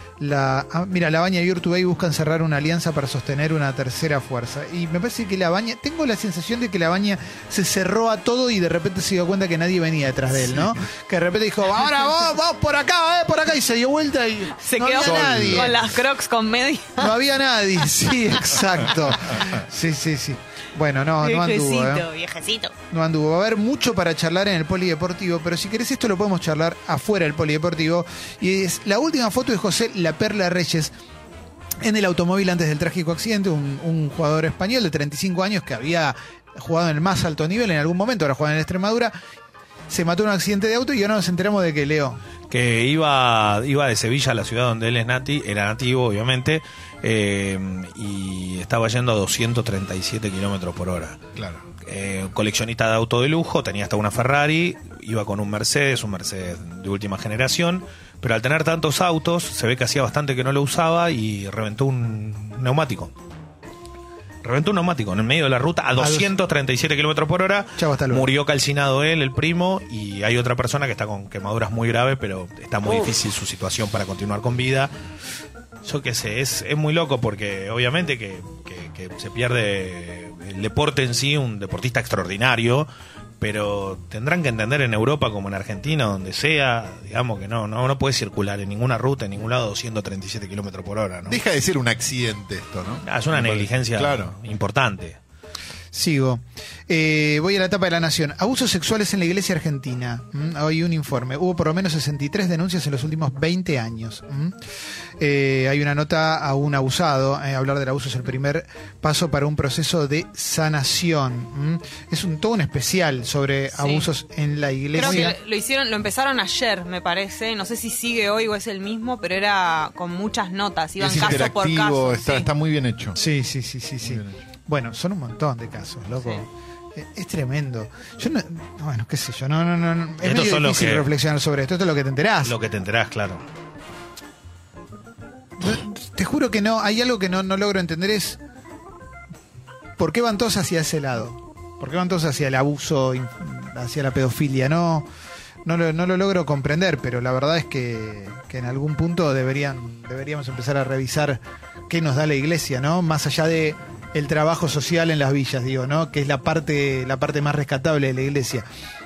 la. a- mira, La Baña y Urtubey buscan cerrar una alianza para sostener una tercera fuerza. Y me parece que La Baña. Tengo la sensación de que La Baña se cerró a todo y de repente se dio cuenta que nadie venía detrás de él, ¿no? Que de repente dijo, ahora vos, vos por acá, eh, por acá. Y se dio vuelta y. Se no quedó había nadie. con las crocs con media. No había nadie, sí, exacto. Sí, sí, sí. Bueno, no, no anduvo, ¿eh? viejecito, viejecito. No anduvo. Va a haber mucho para charlar en el polideportivo, pero si querés esto lo podemos charlar afuera del polideportivo. Y es la última foto de José La Perla Reyes en el automóvil antes del trágico accidente, un, un jugador español de 35 años que había jugado en el más alto nivel en algún momento, ahora juega en el Extremadura. Se mató en un accidente de auto y ahora nos enteramos de que Leo. que iba, iba de Sevilla a la ciudad donde él es nati, era nativo, obviamente, eh, y estaba yendo a 237 kilómetros por hora. Claro. Eh, coleccionista de auto de lujo, tenía hasta una Ferrari, iba con un Mercedes, un Mercedes de última generación, pero al tener tantos autos, se ve que hacía bastante que no lo usaba y reventó un neumático. Reventó un neumático en el medio de la ruta a dos- 237 kilómetros por hora. Chau, hasta luego. Murió calcinado él, el primo, y hay otra persona que está con quemaduras muy graves, pero está muy Oh. difícil su situación para continuar con vida. Yo qué sé, es, es muy loco porque obviamente que, que- que se pierde el deporte en sí, un deportista extraordinario, pero tendrán que entender en Europa como en Argentina, donde sea, digamos que no, no, no puede circular en ninguna ruta, en ningún lado 237 kilómetros por hora, ¿no? Deja de ser un accidente esto, ¿no? Ah, es una Me parece. negligencia Claro. importante. Sigo. Eh, voy a la etapa de la Nación. Abusos sexuales en la iglesia argentina. ¿Mm? Hay un informe. Hubo por lo menos 63 denuncias en los últimos 20 años. ¿Mm? Eh, hay una nota a un abusado. Eh, hablar del abuso es el primer paso para un proceso de sanación. ¿Mm? Es un, todo un especial sobre Sí. abusos en la iglesia. Creo que lo hicieron, lo empezaron ayer, me parece. No sé si sigue hoy o es el mismo, pero era con muchas notas, iban Es caso por caso. interactivo, está, sí. está muy bien hecho. Sí, sí, sí, sí, sí. Muy bien Bueno, son un montón de casos, loco. Eh, Es tremendo. Yo no, bueno, qué sé yo, no, no, no. no. Es Estos medio son los difícil que- reflexionar sobre esto. Esto es lo que te enterás. Lo que te enterás, claro. Te juro que no, hay algo que no, no logro entender es por qué van todos hacia ese lado. ¿Por qué van todos hacia el abuso, in- hacia la pedofilia? No, no, lo, no lo logro comprender, pero la verdad es que, que en algún punto deberían, deberíamos empezar a revisar qué nos da la iglesia, ¿no? Más allá de el trabajo social en las villas, digo, ¿no? Que es la parte, la parte más rescatable de la iglesia.